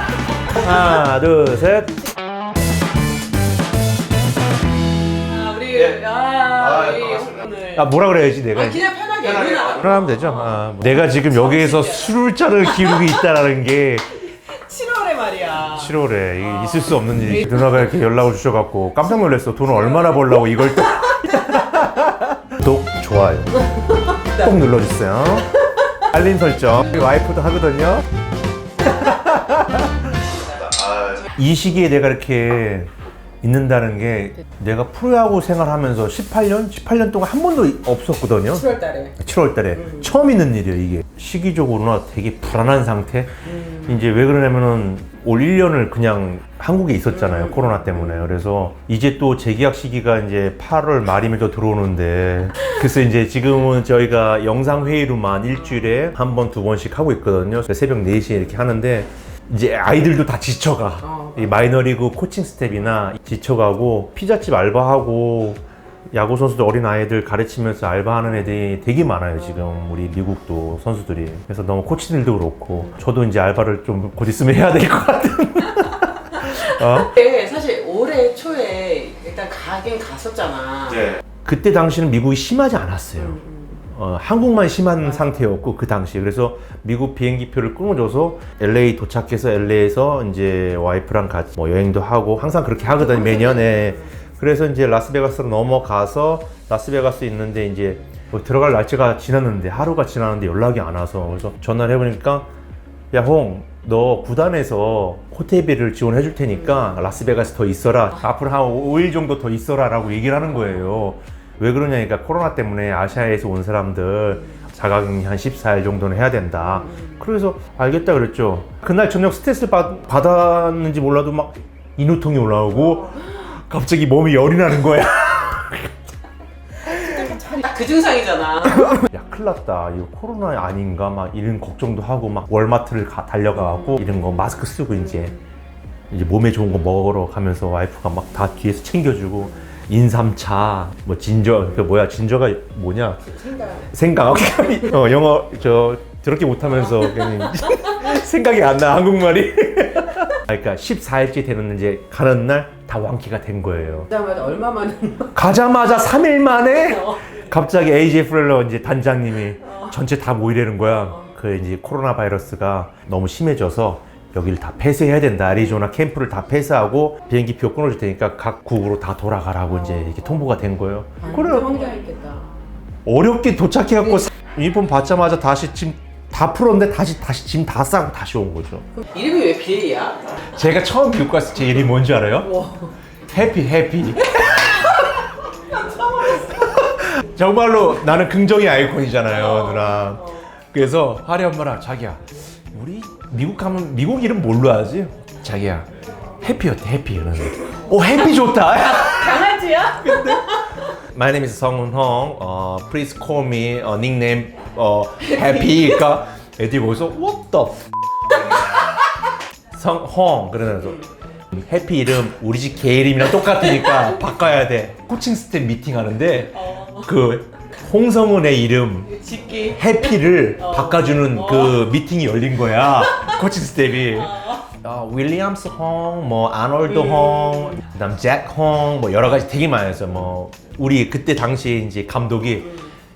하나 둘셋. 아, 우리 아, 우리 반갑습니다. 오늘 아 뭐라 그래야지 내가? 아, 그냥 편하게 누나 그러면 되죠. 아, 내가 지금 여기에서 술자를 기르고 있다라는 게 7월에 말이야. 7월에. 이게 있을 수 없는 일이 누나가 이렇게 연락을 주셔갖고 깜짝 놀랐어. 돈을 얼마나 벌라고 이걸 또 좋아요 꼭 눌러주세요 알림 설정 우리 와이프도 하거든요 아, 이 시기에 내가 이렇게 있는다는 게 내가 프로야구 생활하면서 18년? 18년 동안 한 번도 없었거든요 7월 달에. 7월 달에 처음 있는 일이에요, 이게. 시기적으로나 되게 불안한 상태? 이제 왜 그러냐면은 올 1년을 그냥 한국에 있었잖아요, 코로나 때문에. 그래서 이제 또 재계약 시기가 이제 8월 말이면 또 들어오는데. 그래서 이제 지금은 저희가 영상 회의로만 일주일에 한 번, 두 번씩 하고 있거든요. 새벽 4시에 이렇게 하는데 이제 아이들도 다 지쳐가. 어. 이 마이너리그 코칭 스텝이나 지쳐가고 피자집 알바하고 야구 선수들 어린 아이들 가르치면서 알바하는 애들이 되게 많아요 지금 우리 미국도 선수들이 그래서 너무 코치들도 그렇고 저도 이제 알바를 좀 곧 있으면 해야 될 것 같은 어? 근데 사실 올해 초에 일단 가긴 갔었잖아. 네. 그때 당시는 미국이 심하지 않았어요. 음, 어, 한국만 심한 상태였고 그 당시에. 그래서 미국 비행기표를 끊어줘서 LA 도착해서 LA에서 이제 와이프랑 같이 뭐 여행도 하고 항상 그렇게 하거든요 매년에. 그래서 이제 라스베가스로 넘어가서 라스베가스 있는데 이제 뭐 들어갈 날짜가 지났는데 하루가 지났는데 연락이 안 와서. 그래서 전화를 해보니까 야 홍 너 구단에서 호텔비를 지원해 줄 테니까 라스베가스 더 있어라. 앞으로 한 5일 정도 더 있어라 라고 얘기를 하는 거예요. 왜 그러냐니까 코로나 때문에 아시아에서 온 사람들 자가격리 한 14일 정도는 해야 된다. 그래서 알겠다 그랬죠. 그날 저녁 스트레스 받, 받았는지 몰라도 막 인후통이 올라오고 갑자기 몸이 열이 나는 거야 딱 그 증상이잖아. 야 큰일 났다. 이거 코로나 아닌가? 막 이런 걱정도 하고 막 월마트를 가, 달려가고 이런 거 마스크 쓰고 이제 이제 몸에 좋은 거 먹으러 가면서 와이프가 막 다 뒤에서 챙겨주고 인삼차 뭐 진저 그 뭐야 진저가 뭐냐? 생각. 어 영어 저 저렇게 못하면서 그냥 생각이 안 나 한국말이. 그러니까 14일째 되는 이제 가는 날 다 완쾌가 된 거예요 그다음에 얼마 만에 가자마자 3일 만에 갑자기 AJ 플렐러 이제 단장님이 전체 다 모이라는 거야. 그 이제 코로나 바이러스가 너무 심해져서 여기를 다 폐쇄해야 된다. 애리조나 캠프를 다 폐쇄하고 비행기표 끊어줄 테니까 각 국으로 다 돌아가라고 이제 이렇게 통보가 된 거예요. 그래 혼자 있겠다. 어렵게 도착해갖고 유니폼 받자마자 다시 짐 다 풀었는데 다시 다시 짐 다 싸고 다시 온 거죠. 이름이 왜 빌리야? 제가 처음 미국 갔을 때 이름이 뭔지 알아요? 와. 해피 해피 정말로 나는 긍정의 아이콘이잖아요 누나 그래서 하리 엄마랑 자기야 우리 미국 가면 미국 이름 뭘로 하지? 자기야 해피였대 해피 이러는데 오 해피 좋다 강아지야? My name is 성훈 홍 어, Please call me 어, 닉네임 어, 해피 그러니까 애들이 거기서 What the f- 성홍 그러면서 해피 이름 우리 집 개 이름이랑 똑같으니까 바꿔야 돼. 코칭 스텝 미팅 하는데 그 홍성훈의 이름 짓기. 해피를 바꿔주는 어. 그 미팅이 열린 거야 코칭 스텝이. 어, 윌리엄스 홍, 뭐 아놀드 홍, 그다음 잭 홍, 뭐 여러 가지 되게 많았어. 뭐 우리 그때 당시에 이제 감독이